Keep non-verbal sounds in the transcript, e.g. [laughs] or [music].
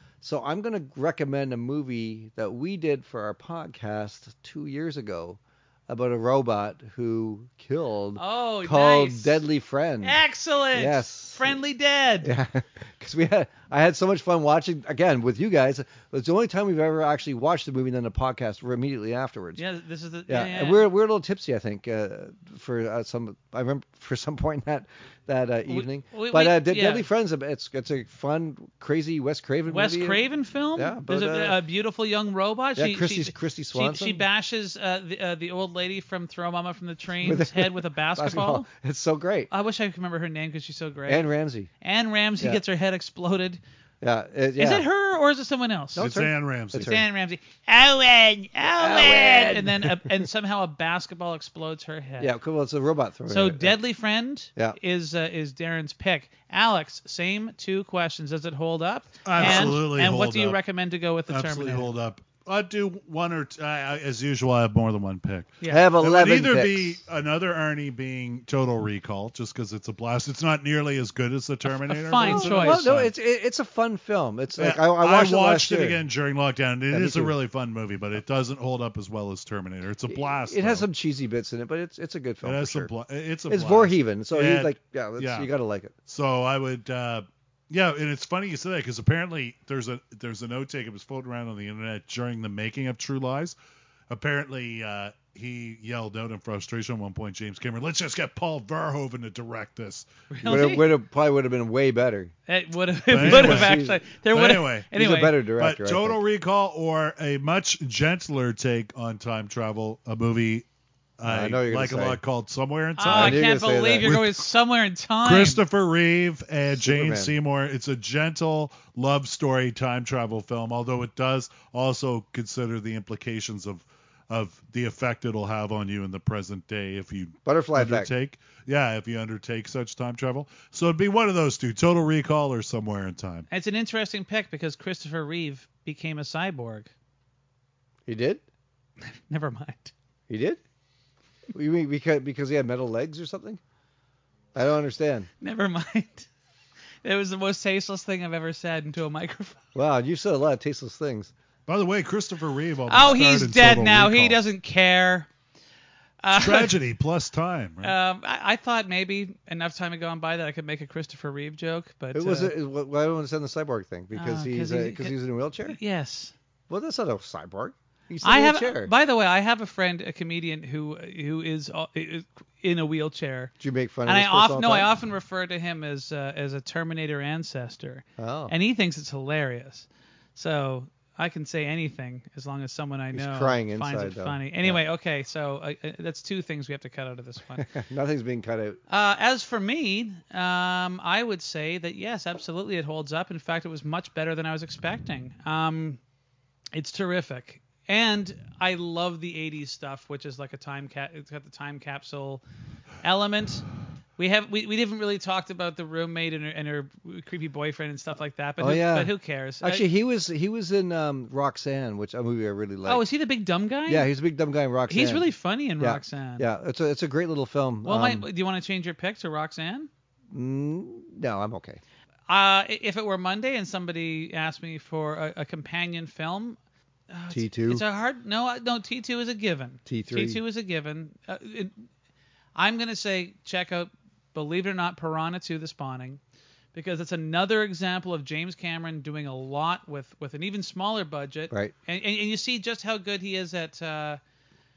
So I'm gonna recommend a movie that we did for our podcast two years ago about a robot who killed Oh, called nice. Deadly Friend. Excellent. Yes. Friendly Dead. [laughs] Yeah, because we had I had so much fun watching again with you guys. It's the only time we've ever actually watched the movie and then a podcast immediately afterwards. Yeah, this is the Yeah, yeah, and we're we're a little tipsy, I think, uh, for uh, some. I remember [laughs] for some point that that uh, evening. we- but we- uh, De- yeah. Deadly Friends, it's it's a fun, crazy Wes Craven Wes movie. Craven film. Yeah, There's but, a, uh, a beautiful young robot. Yeah, she, Christy- she, Christy she- She, Swanson. bashes uh, the uh, the old lady from Throw Mama from the Train's head [laughs] with a basketball. Basketball. It's so great. I wish I could remember her name because she's so great. and Ramsey. Anne Ramsey Yeah. gets her head exploded. Yeah, it, yeah. Is it her or is it someone else? No, It's her. Ann Ramsey. It's It's Anne Ramsey. Owen, Owen, and then a, and somehow a basketball explodes her head. Yeah, cool. Well, it's a robot throwing. So it. Yeah. Deadly Friend Yeah. is uh, is Darren's pick. Alex, same two questions. Does it hold up? Absolutely And, and what hold do you up. recommend to go with the Absolutely Terminator? hold up. I'd do one or two. I, I- as usual, I have more than one pick. I have It would eleven. either picks. be another Ernie being Total Recall, just because it's a blast. It's not nearly as good as the Terminator. but fine it's a choice. nice Oh, Well, no, time. it's it, it's a fun film. It's like Yeah, I, I watched, it, it, last year. again during lockdown. and It is Yeah, me a too. really fun movie, but it doesn't hold up as well as Terminator. It's a blast. It has though. some cheesy bits in it, but it's it's a good film. It for has sure. some bla- it's a it's blast. Vorheven, so Yeah, he's like, yeah, that's, yeah. you gotta like it. So I would, uh, yeah, and it's funny you say that because apparently there's a there's an outtake. It was floating around on the internet during the making of True Lies. Apparently, uh, he yelled out in frustration at one point, James Cameron, "Let's just get Paul Verhoeven to direct this." Would have, would have probably would have been way better. It would have. But It would have anyway. actually. There But would anyway, have. he's Anyway. He's a better director. but I Total think. Recall or a much gentler take on time travel, a movie I, I know you're gonna like a say. lot called Somewhere in Oh, Time. I I knew you were can't gonna say believe that. you're With going somewhere in time. Christopher Reeve and Jane Superman. Seymour. It's a gentle love story time travel film, although it does also consider the implications of of the effect it'll have on you in the present day if you Butterfly effect. undertake. Yeah, if you undertake such time travel. So it'd be one of those two, Total Recall or Somewhere in Time. It's an interesting pick because Christopher Reeve became a cyborg. He did? Never mind. He did? You mean because because he had metal legs or something? I don't understand. Never mind. [laughs] It was the most tasteless thing I've ever said into a microphone. Wow, you said a lot of tasteless things. By the way, Christopher Reeve. almost Oh, starred he's in dead Total now. He Recall. doesn't care. Uh, Tragedy plus time. Right? [laughs] Um, I, I thought maybe enough time had gone by that I could make a Christopher Reeve joke, but It was uh, it, it, why don't I understand the cyborg thing? Because Uh, 'cause he's he's- because he's in a [laughs] wheelchair. yes. Well, that's not a cyborg. He's in I a have. wheelchair. By the way, I have a friend, a comedian who who is uh, is in a wheelchair, Do you make fun and of I this person often all no, the I time? often refer to him as uh, as a Terminator ancestor, Oh, and he thinks it's hilarious. So I can say anything as long as someone I He's know crying finds inside, it though. funny. Yeah. Anyway, okay, so uh, uh, that's two things we have to cut out of this one. [laughs] nothing's being cut out. Uh, as for me, um, I would say that yes, absolutely, it holds up. In fact, it was much better than I was expecting. Um, it's terrific, and I love the '80s stuff, which is like a time cap. It's got the time capsule element. We have we, we haven't really talked about the roommate and her, and her creepy boyfriend and stuff like that, but Oh, who, yeah. but who cares? Uh, I- Actually, he was he was in um, Roxanne, which a movie I really like. oh, is he the big dumb guy? yeah, he's a big dumb guy in Roxanne. he's really funny in yeah, Roxanne. Yeah, it's a it's a great little film. Well, um, my, do you want to change your pick to Roxanne? mm, no, I'm okay. Uh, i- if it were Monday and somebody asked me for a, a companion film, uh, it's- T2? It's a hard no, I- no. T two is a given. T3. T two is a given. Uh, it, I'm gonna say check out, believe it or not, Piranha two: The Spawning, because it's another example of James Cameron doing a lot with with an even smaller budget. Right. And and, and you see just how good he is at. Uh,